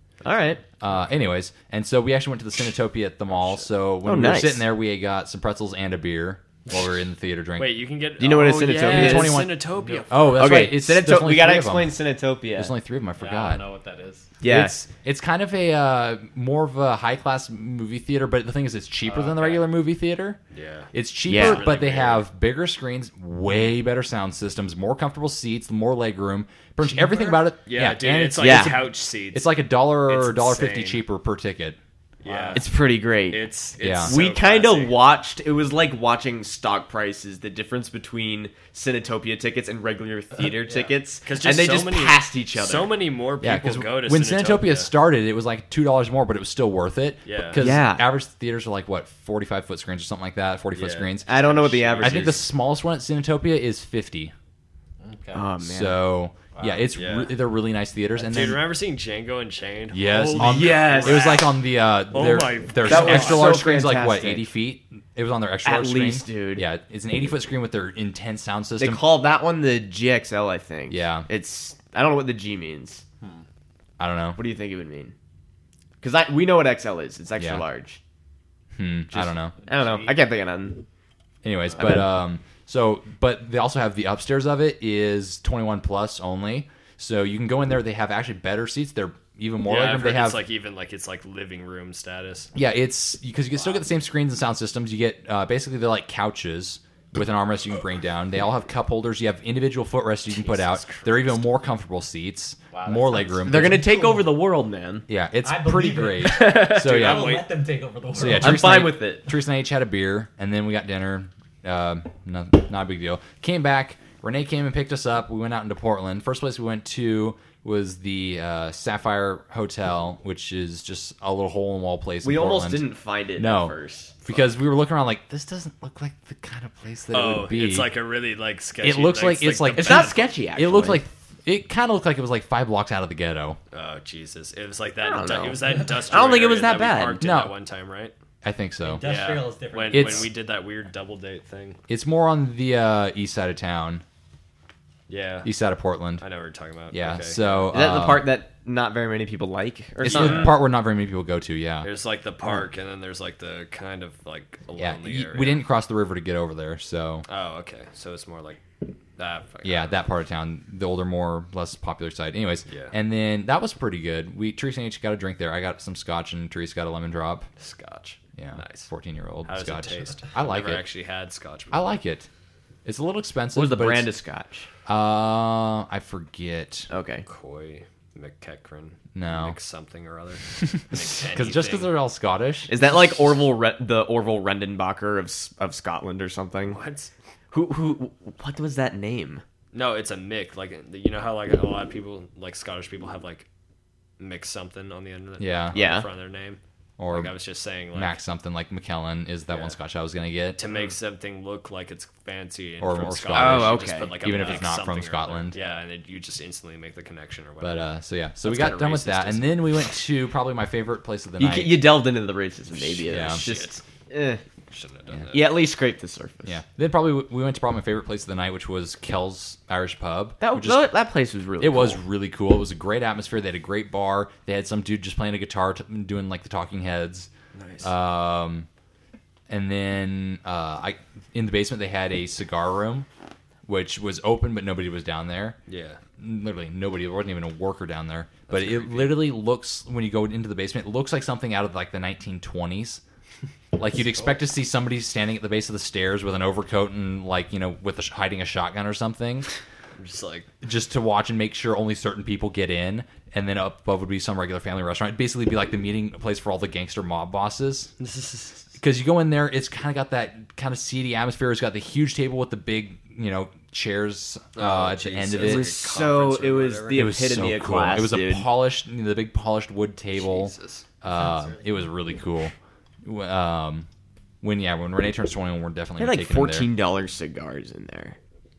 all right. Uh, anyways, and so we actually went to the Cinetopia at the mall. So when Oh, we nice. were sitting there, we got some pretzels and a beer while we were in the theater drinking. Wait, you can get. you know what a oh, Cinetopia yeah, is? 21 Cinetopia. oh, that's okay, right. It's Cineto- there's only we gotta three of 'em. explain Cinetopia. There's only three of them. I Yeah, I forgot. don't know what that is. yeah. It's it's kind of a uh, more of a high class movie theater, but the thing is, it's cheaper than the regular movie theater. Yeah. It's cheaper, Yeah. but they have bigger screens, way better sound systems, more comfortable seats, more leg room. Pretty much everything about it. Yeah, dude, and it's like yeah. couch seats. it's like a dollar It's or a dollar insane. fifty cheaper per ticket. yeah, it's pretty great. it's, it's Yeah. so we kind classy. of watched. It was like watching stock prices. The difference between Cinetopia tickets and regular theater tickets, because and they so Uh, just many, passed each other. So many more people Yeah, because go to when Cinetopia. Cinetopia started, it was like two dollars more, but it was still worth it. Yeah. because Yeah. average theaters are like what forty five foot screens or something like that, forty foot Yeah. screens. I don't know what the average. I think the is. smallest one at Cinetopia is fifty. Okay. Oh man. So yeah, it's Yeah. Uh, Re- they're really nice theaters. And Dude, then remember seeing Django Unchained? yes, Holy on- yes. it was like on the uh, Oh their, my their That was extra so large screens, like what fantastic. eighty feet. It was on their extra At large screen. least, dude. Yeah, it's an eighty foot screen with their intense sound they system. call that one the GXL. I think. Yeah. It's I don't know what the G means. I don't know. What do you think it would mean? Because I we know what XL is. It's extra Yeah. large. Hmm, I don't know. I don't know. I can't think of nothing. Anyways, but bet. um, so but they also have the upstairs of it is 21 plus only, so you can go in there. They have actually better seats. They're even more yeah, like I've them. They heard have it's like even like it's like living room status. yeah, it's because you can still get the same screens and sound systems. You get uh, basically they're like couches with an armrest you can bring down. They all have cup holders. You have individual footrests you can put out. They're even more comfortable seats, more leg room. They're gonna take over the world, man. yeah, it's I believe pretty it. great. So Dude, I yeah, will let them take over the world. so yeah, I'm Teresa and I- fine with it. Teresa and I each had a beer, and then we got dinner. Um, not, not a big deal. Came back. Renee came and picked us up. We went out into Portland. First place we went to was the uh, Sapphire Hotel, which is just a little hole in the wall place. in We almost Portland. didn't find it No. at first. because we were looking around like this doesn't look like the kind of place that it Oh, would be. it's like a really like sketchy. it looks like it's like the It's not best- sketchy. Actually, it looked like it kind of looked like it was like five blocks out of the ghetto. Oh Jesus! It was like I don't that. know. It was that industrial. I don't think it area was that bad. We parked No. in at one time, right? I think so. Industrial is different. When, It's- when we did that weird double date thing. It's more on the uh, east side of town, Yeah, east side of Portland. I know what you're talking about. Yeah. Okay. So Is that the uh, part that not very many people like, or It's something? the part where not very many people go to. Yeah. there's like the park, and then there's like the kind of like a Oh. Yeah, lonely y- area. we didn't cross the river to get over there, so Oh, okay. So it's more like that. fuck. yeah, that part of town, the older, more less popular side. Anyways, Yeah. and then that was pretty good. We Teresa and each got a drink there. I got some scotch, and Teresa got a lemon drop. Scotch. Yeah, Nice. fourteen year old How does scotch. it taste? I like Never it. actually had Scotch. I like it. It's a little expensive. What was the but brand Oh, of it's- scotch? Uh, I forget. Okay. Coy McKechnie. No. Mc something or other. Because just because they're all Scottish, Is that like Orville, Re- the Orville Redenbacher of S- of Scotland or something? what? Who who? What was that name? No, it's a Mick. Like you know how like a lot of people, like Scottish people, have like Mick something on the end of the, Yeah. on the Yeah. front of their name. or Like I was just saying, like Max something like McKellen is that Yeah. one Scotch I was gonna get. to make something look like it's fancy and Mm. Or from more Scotland, Scottish. you Oh, just put, okay. like, a Even if it's Mick not from something or other. Scotland. Yeah, and it, you just instantly make the connection or whatever. But uh, so yeah, so we That's got kinda done with racist, that, and isn't then we went to probably my favorite place of the You, night. you delved into the racism, maybe. Yeah. It's just, eh. Shouldn't have done that. you at least scraped the surface. Yeah. Then probably w- we went to probably my favorite place of the night, which was Kell's Irish Pub. That which is- that, that place was really. it was cool. really cool. It was a great atmosphere. They had a great bar. They had some dude just playing a guitar, t- doing like the Talking Heads. Nice. Um, and then uh, I in the basement they had a cigar room, which was open, but nobody was down there. Yeah. Literally nobody. There wasn't even a worker down there. but it literally looks when you go into the basement, it looks like something out of like the 1920s. Like you'd expect to see somebody standing at the base of the stairs with an overcoat and like you know with a, sh- hiding a shotgun or something, I'm just like just to watch and make sure only certain people get in. And then up above would be some regular family restaurant. It'd basically be like the meeting place for all the gangster mob bosses. Because you go in there, it's kind of got that kind of seedy atmosphere. It's got the huge table with the big you know chairs uh, at the end Jesus. of it. Oh, It was so. Conference or It was whatever. the It was so epitome of cool. class. it was dude. a polished, you know, the big polished wood table. Uh, Jesus. Um, it was really cool. Um, when yeah, when Renee turns twenty one, we're definitely They're like taking him there. fourteen dollars cigars in there.